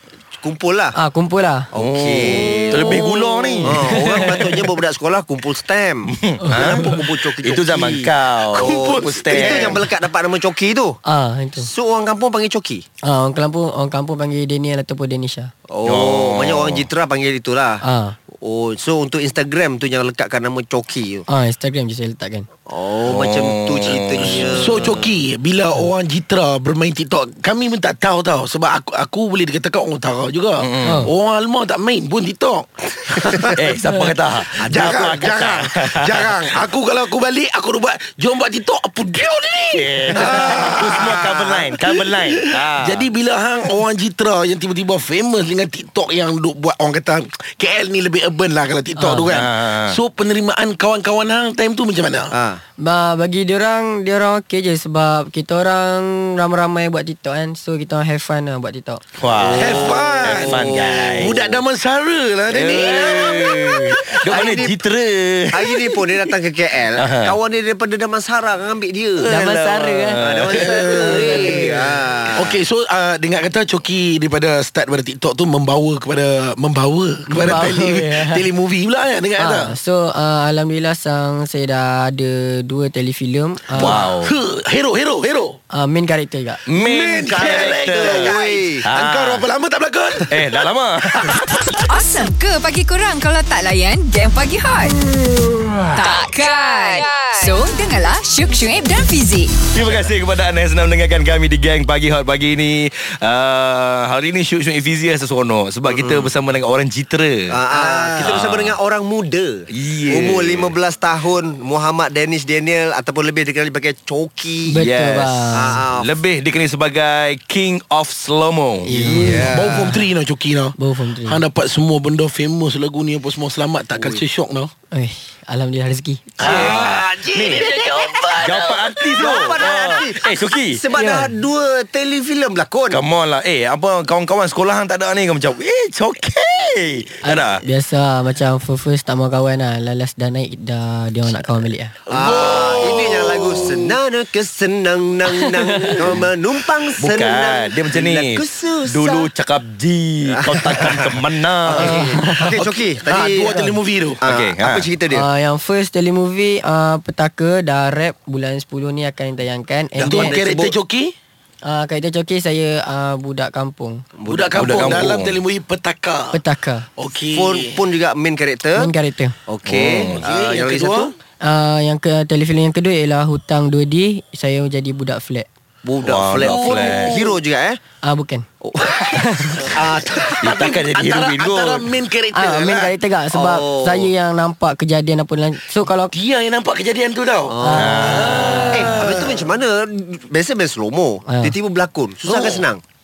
Kumpul lah. Ah Kumpul lah Okey. Terlebih gula ni Oh, orang patutnya budak sekolah kumpul stem. Kenapa kumpul coki-coki? Itu zaman kau. Kumpul, Kumpul stem. stem. Itu yang melekat dapat nama coki tu. Ah itu So orang kampung panggil coki. ah, Orang kampung, orang kampung panggil Daniel ataupun Denisha Oh, banyak orang jitra panggil itulah. Ah. Oh, so untuk Instagram tu yang lekatkan nama coki tu. Ah Instagram je saya letakkan Oh, macam tu ceritanya. So Coki Bila orang jitra Bermain TikTok Kami pun tak tahu tau Sebab aku aku boleh dikatakan Orang Tara juga mm. Orang Alma tak main pun TikTok Eh siapa kata Jarang Jarang Jarang Aku kalau aku balik Aku dah buat Jom buat TikTok Apa dia ni Itu semua cover line Cover line ah. Jadi bila hang orang jitra yang tiba-tiba famous dengan TikTok yang duk buat orang kata KL ni lebih urban lah kalau TikTok Ah. tu kan. Ah. So penerimaan kawan-kawan hang time tu macam mana? ha. Ba, bagi diorang Diorang okey je Sebab kita orang Ramai-ramai buat TikTok kan So kita orang have fun lah buat TikTok Wow Have fun. Have fun guys Budak Damansara lah dia ni. Eh. Dia mana Hari ni- jitera Hari ni pun dia datang ke KL Aha. Kawan dia daripada Damansara ambil dia Damansara kan ha, Damansara eh. ha. Ah. Okay so uh, Dengan kata Coki Daripada start pada TikTok tu Membawa kepada Membawa Kepada Membawa, tele, ya. telemovie pula kan Dengan kata Ah, so uh, alhamdulillah sang saya dah ada dua telefilm. Uh, Wow Huh, Hero hero hero Uh, main karakter juga. Main character guys. Ah. Engkau berapa lama tak berlakon? Eh dah lama Awesome ke pagi korang kalau tak layan game pagi hot? Takkan. So, dengarlah Syuk Syuib dan Fizik. Terima kasih kepada anda yang senang mendengarkan kami di Gang Pagi Hot pagi ini. Uh, hari ini Syuk Syuk Efizia seronok sebab kita Hmm. bersama dengan orang jitera. Ha, ha. Kita bersama dengan orang muda Yeah. Umur 15 tahun Muhammad Dennis Daniel Ataupun lebih dikenali sebagai Choki Betul, yes. bang. Ah. Lebih dikenali sebagai King of Slomo. Ya. Yeah. Baru form 3 tau Coki tau Baru Ya. form three. Hang dapat semua benda famous lagu ni Apa semua selamat Tak culture shock tau Eh, alhamdulillah rezeki. Ah, ni. Jawapan artis tu. Jawapan Ah. artis. Eh Suki. Sebab dah dua telefilm lakon Come on lah Eh apa Kawan-kawan sekolah hang tak ada ni Kau macam Eh it's okay Tak ada Biasa ah, macam first-first tak mau kawan lah. Lalas dah naik dah dia orang nak kawan balik lah. Ah, Ini yang lagu Senana kesenang nang nang Kau menumpang senang Lah, Bukan Dia macam ni Lagu susah. Dulu cakap Ji Kau takkan kemana Okay Eh, Choki ha, Tadi Dua telemovie tu Ah, Okey, Apa ha. cerita dia? Uh, yang first telemovie uh, Petaka dah rap bulan 10 ni akan ditayangkan. And Itu then karakter Coki uh, karakter coki saya uh, budak kampung. Budak kampung, kampung. Dalam telemovie Petaka Petaka. Okey Pun, pun juga main karakter Main karakter. Okey. Okey, Ah, yang yang lagi kedua? satu Uh, yang ke telefilm yang kedua ialah Hutang 2D. Saya jadi budak flat. budak Wah, flat. budak Pun flat. Hero juga eh. Ah uh, bukan. Oh. ah, tu- Dia takkan jadi antara, heroin kot antara main karakter Ah, main lah. karakter tak sebab Oh. oh. saya yang nampak kejadian apa dalam. So kalau Dia yang nampak kejadian tu tau eh, habis tu macam mana? Biasa main slow mo. Ah. Dia tiba berlakon. Susah kan senang?